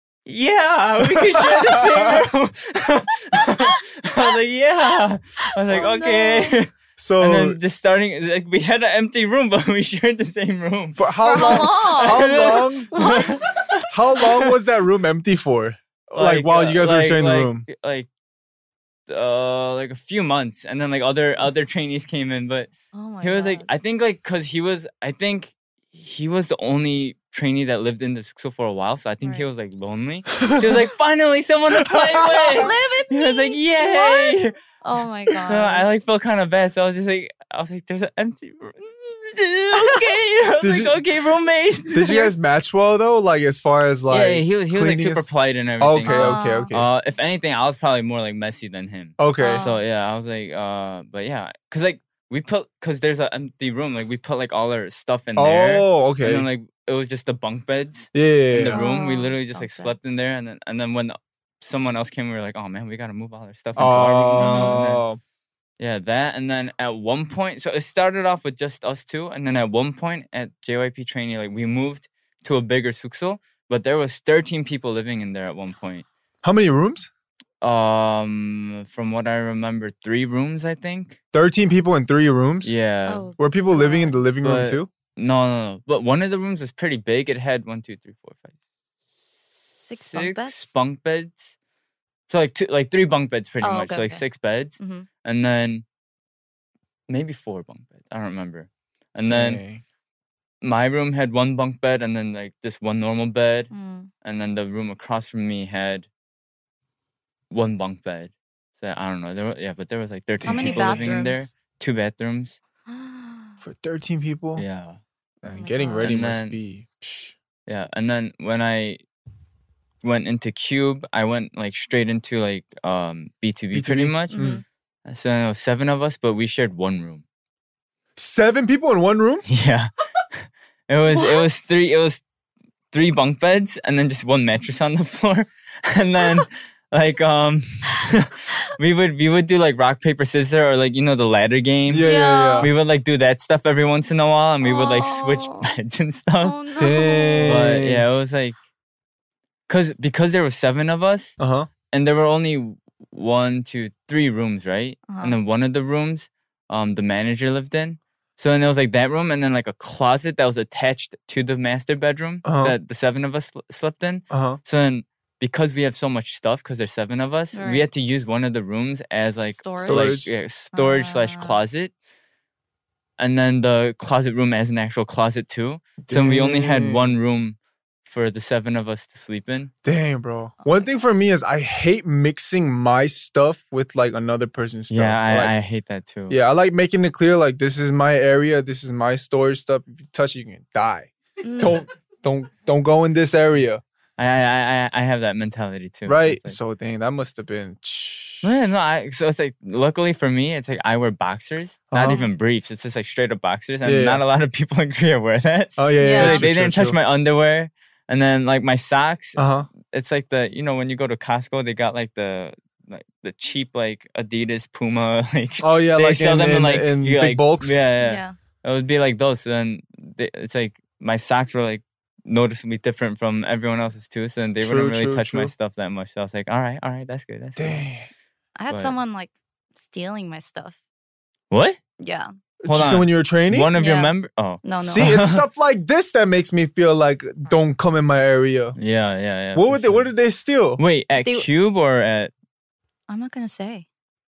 "Yeah, we can share the same room." I was like, "Yeah," I was like, Oh, "Okay," So and then just starting like we had an empty room, but we shared the same room. for how For long? how long? How long? How long was that room empty for? Like, while you guys were sharing the room. Like uh like a few months and then like other other trainees came in but Oh my he was like God. I think like cuz he was I think he was the only trainee that lived in the sukso for a while so I think he Right. was like lonely. so he was like finally someone to play with. live with He was like me. yay. What? Oh my god. So I like felt kind of bad so I was just like I was like there's an empty room. okay. I Did was you- like okay roommate. Did you guys match well though? Like as far as like yeah, yeah, he was he was like cleaning super and s- polite and Okay, everything. okay, Uh, okay. Uh, um, if anything, I was probably more like messy than him. okay. Uh, So yeah, I was like, uh, but yeah, cause like we put, cause there's an empty room, like we put like all our stuff in there, oh, and okay. then like it was just the bunk beds yeah, yeah, in the yeah. room. We Oh, literally just like okay. slept in there, and then and then when someone else came, we were like, oh man, we gotta move all our stuff into our room. now." And then- Oh, yeah, that, and then at one point, so it started off with just us two, and then at one point at JYP training, like we moved to a bigger sukso, but there was 13 people living in there at one point. how many rooms? Um, from what I remember, three rooms, I think. Thirteen people in three rooms. Yeah. oh, Were people living in the living room But- too? No, no, no. But one of the rooms was pretty big. It had one, two, three, four, five, Six bunk beds? bunk beds. So like two, like three bunk beds, pretty Oh, much. okay, so like okay. six beds, Mhm. and then maybe four bunk beds. I don't remember. And then Dang. my room had one bunk bed, and then like this one normal bed, mm. and then the room across from me had one bunk bed. So I don't know. There were, yeah, but there was like thirteen How many Mm-hmm. people living in there. bathrooms? Two bathrooms. for 13 Oh. people. Yeah. Man, my getting God. ready And must then- be. psh. Yeah, and then when I went into Cube, I went like straight into like um B2B, pretty B2B? much. Mhm. So there was seven of us, but we shared one room. Seven people in one room? Yeah. it was it was three it was three bunk beds and then just one mattress on the floor. and then like um we would we would do like rock, paper, scissor or like you know the ladder game. Yeah, yeah, yeah. We would like do that stuff every once in a while and we would like switch Oh. beds and stuff. Oh no. But Dang. yeah, it was like cause because there were seven of us Uh huh. and there were only one, two, three rooms, right? Uh-huh. And then one of the rooms, um, the manager lived in. So then it was like that room, and then like a closet that was attached to the master bedroom Uh-huh. that the seven of us sl- slept in. Uh huh. So then because we have so much stuff, because there's seven of us, Right. we had to use one of the rooms as like Storage? Storage. like, yeah, storage slash Ah. closet. And then the closet room as an actual closet too. So we only had Dang. one room for the seven of us to sleep in. Dang, bro. One thing for me is I hate mixing my stuff with like another person's stuff. Yeah, I, Like, I hate that too. yeah, I like making it clear like this is my area, this is my storage stuff. If you touch it, you can die. Mm. Don't don't don't go in this area. I I I, I have that mentality too. Right? It's like- So dang, that must have been No, yeah, no. I, so it's like, luckily for me, it's like I wear boxers, not Uh-huh. even briefs. It's just like straight up boxers, and Yeah, yeah. not a lot of people in Korea wear that. Oh yeah, yeah. Yeah. So, yeah. like, they didn't touch my underwear, and then like my socks. Uh huh. It's like the you know when you go to Costco, they got like the like the cheap like Adidas, Puma, like Oh yeah, they like sell in, them in in, like in you, big like- bulks. Yeah, yeah, Yeah. It would be like those. So then they, it's like my socks were like noticeably different from everyone else's too. So then they True, wouldn't really true, touch my true. stuff that much. So I was like, all right, all right, that's good. That's good. Dang. I had But- someone like stealing my stuff. What? Yeah. Hold so on. when you were training. One of your Yeah. member? Oh, No, no. See, it's stuff like this that makes me feel like don't come in my area. yeah, yeah, yeah. What for would they? What sure. did they steal? Wait, at They- Cube or at? I'm not gonna say.